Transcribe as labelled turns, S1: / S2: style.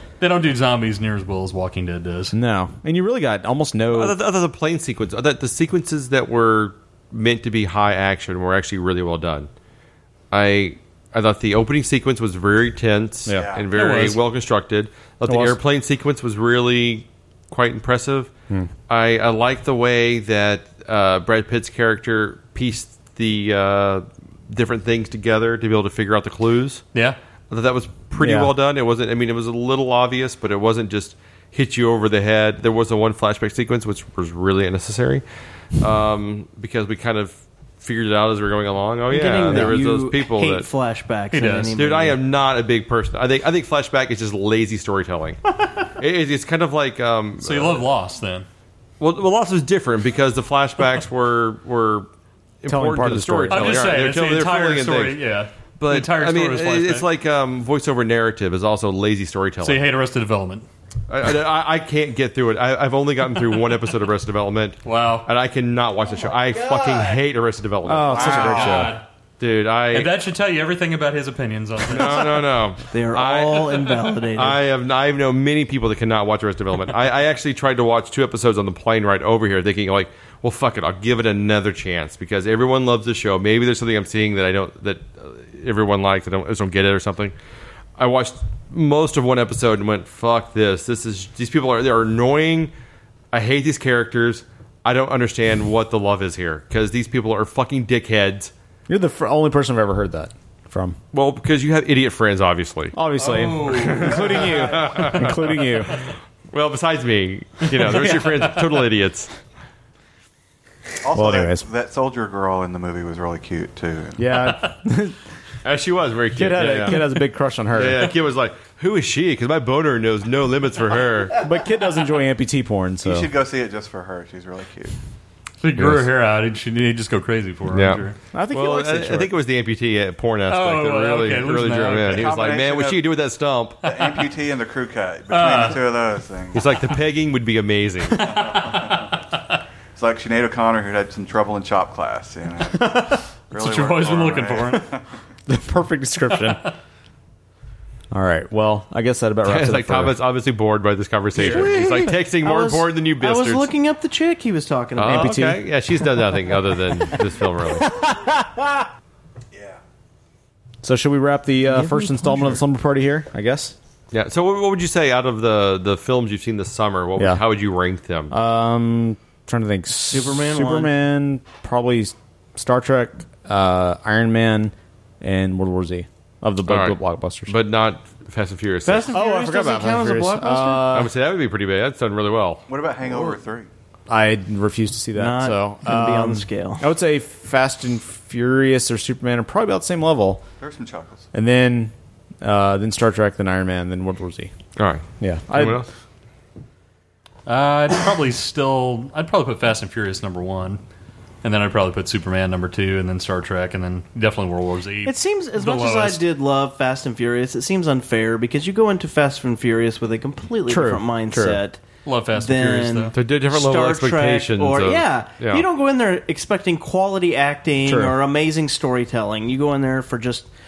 S1: They don't do zombies near as well as Walking Dead does.
S2: No, and you really got almost no.
S3: Other, other than the plane sequence, other, the sequences that were meant to be high action were actually really well done. I I thought the opening sequence was very tense
S2: Yeah. Yeah.
S3: and very
S2: It was.
S3: well constructed. I
S2: It
S3: thought the
S2: was.
S3: airplane sequence was really quite impressive.
S2: Hmm.
S3: I I like the way that uh, Brad Pitt's character pieced the uh, different things together to be able to figure out the clues.
S1: Yeah.
S3: I thought that was pretty
S1: Yeah.
S3: well done. It wasn't. I mean, it was a little obvious, but it wasn't just hit you over the head. There was a one flashback sequence which was really unnecessary um, because we kind of figured it out as we were going along. Oh
S4: I'm
S3: yeah,
S4: getting
S3: there
S4: that
S3: was those
S4: you
S3: people
S4: hate
S3: that
S4: flashbacks
S3: He
S4: in
S3: does.
S4: any
S3: dude. I
S4: movie.
S3: am not a big person. I think I think flashback is just lazy storytelling. it, it's kind of like um,
S1: So you love Lost then?
S3: Well, well, Lost was different because the flashbacks were were
S1: Telling
S3: important
S1: part
S3: to
S1: of
S3: the
S1: the story.
S3: storytelling.
S1: I'm just
S3: All right,
S1: saying,
S3: they're
S1: it's the
S3: telling- they're
S1: entire
S3: filling in
S1: story,
S3: things.
S1: yeah.
S3: But
S1: The entire
S3: I mean,
S1: story is
S3: it- it's
S1: flashback.
S3: like um, voiceover narrative is also lazy storytelling.
S1: So you hate Arrested Development?
S3: I, I, I can't get through it. I, I've only gotten through one episode of Arrested Development. Wow! And I cannot watch the show. I fucking hate Arrested Development.
S1: Oh, it's such a great Wow. show. God.
S3: dude. I
S1: and that should tell you everything about his opinions on this.
S3: no, no, no.
S4: They are all invalidated.
S3: I have I know many people that cannot watch Arrested Development. I, I actually tried to watch two episodes on the plane ride over here, thinking like, well, fuck it, I'll give it another chance because everyone loves the show. Maybe there's something I'm seeing that I don't that uh, everyone likes. I don't I just don't get it or something. I watched most of one episode and went, fuck this. This is these people are they are annoying. I hate these characters. I don't understand what the love is here because these people are fucking dickheads.
S2: You're the fr- only person I've ever heard that from.
S3: Well, because you have idiot friends, obviously.
S2: Obviously, including you, Oh. including you.
S3: Well, besides me, you know, there's your friends, total idiots.
S5: Also,
S3: Well,
S5: that-
S3: anyways.
S5: that, soldier girl in the movie was really cute too.
S2: Yeah,
S3: Uh, she was very
S2: kid
S3: cute.
S2: had
S3: yeah,
S2: a,
S3: yeah.
S2: kid has a big crush on her.
S3: Yeah, yeah, kid was like, "Who is she?" Because my boner knows no limits for her.
S2: But kid does enjoy amputee porn, so
S5: You should go see it just for her. She's really cute.
S1: She grew
S3: Yes.
S1: her hair out, and she he'd just go crazy for her.
S3: Yeah.
S1: I'm sure.
S2: I think he
S3: well,
S2: likes
S3: I,
S2: that
S3: I think it was the amputee uh, porn aspect
S1: Oh,
S3: that
S1: well,
S3: really,
S1: okay,
S3: really
S1: losing
S3: drew
S1: that,
S3: him in.
S1: okay.
S3: He was like, "Man, what she
S5: Combination
S3: do with that stump?"
S5: The amputee and the crew cut between
S3: Ah.
S5: the two of those things.
S3: He's like, "The pegging would be amazing."
S5: It's like Sinead O'Connor who had some trouble in shop class. You know, Really
S1: what you've
S5: worked
S1: always been
S5: her,
S1: looking
S5: right?
S1: for.
S2: the perfect description. All right. Well, I guess that about wraps
S3: it's
S2: it
S3: like
S2: up. for-
S3: Thomas obviously bored by this conversation. He's like texting
S4: I
S3: more
S4: was-
S3: important than you,
S4: I was
S3: bastards.
S4: looking up the chick he was talking
S3: Oh,
S4: about.
S3: okay. Yeah, she's done nothing other than this film, really.
S2: So should we wrap the uh,
S3: Give me
S2: first installment of the slumber party here? I guess.
S3: Yeah. So, what, what would you say out of the the films you've seen this summer? What, would-
S2: Yeah.
S3: How would you rank them?
S4: Uh,
S2: Um, trying to think.
S3: Superman one.
S2: Superman, probably S- Star Trek, uh, Iron Man, and World War Z of the bu-
S3: All right.
S2: blockbusters.
S3: but not Fast and Furious.
S2: Fast and Oh, I Furious forgot doesn't about count Fast and as a Furious. blockbuster?
S3: I would say that would be pretty bad. That's done really well.
S5: What about Hangover Three?
S2: I refuse to see that.
S4: Not
S2: so
S4: gonna be on the
S2: scale. I would say Fast and Furious or Superman are probably about the same level.
S5: There's some chuckles.
S2: And then, uh, then Star Trek, then Iron Man, then World War Z.
S3: All right.
S2: Yeah.
S1: Anyone else? Uh, I'd probably still. I'd probably put Fast and Furious number one, and then I'd probably put Superman number two, and then Star Trek, and then definitely World War Z.
S4: It seems as
S1: The
S4: much as I
S1: lowest.
S4: did love Fast and Furious, it seems unfair because you go into Fast and Furious with a completely
S1: True,
S4: different mindset.
S1: true. Love Fast and
S4: than
S1: Furious, though. They're di- different level
S4: Star
S1: of
S4: Trek
S1: expectations
S4: Or,
S1: of-
S4: yeah,
S1: yeah.
S4: you don't go in there expecting quality acting
S1: True.
S4: or amazing storytelling. You go in there for just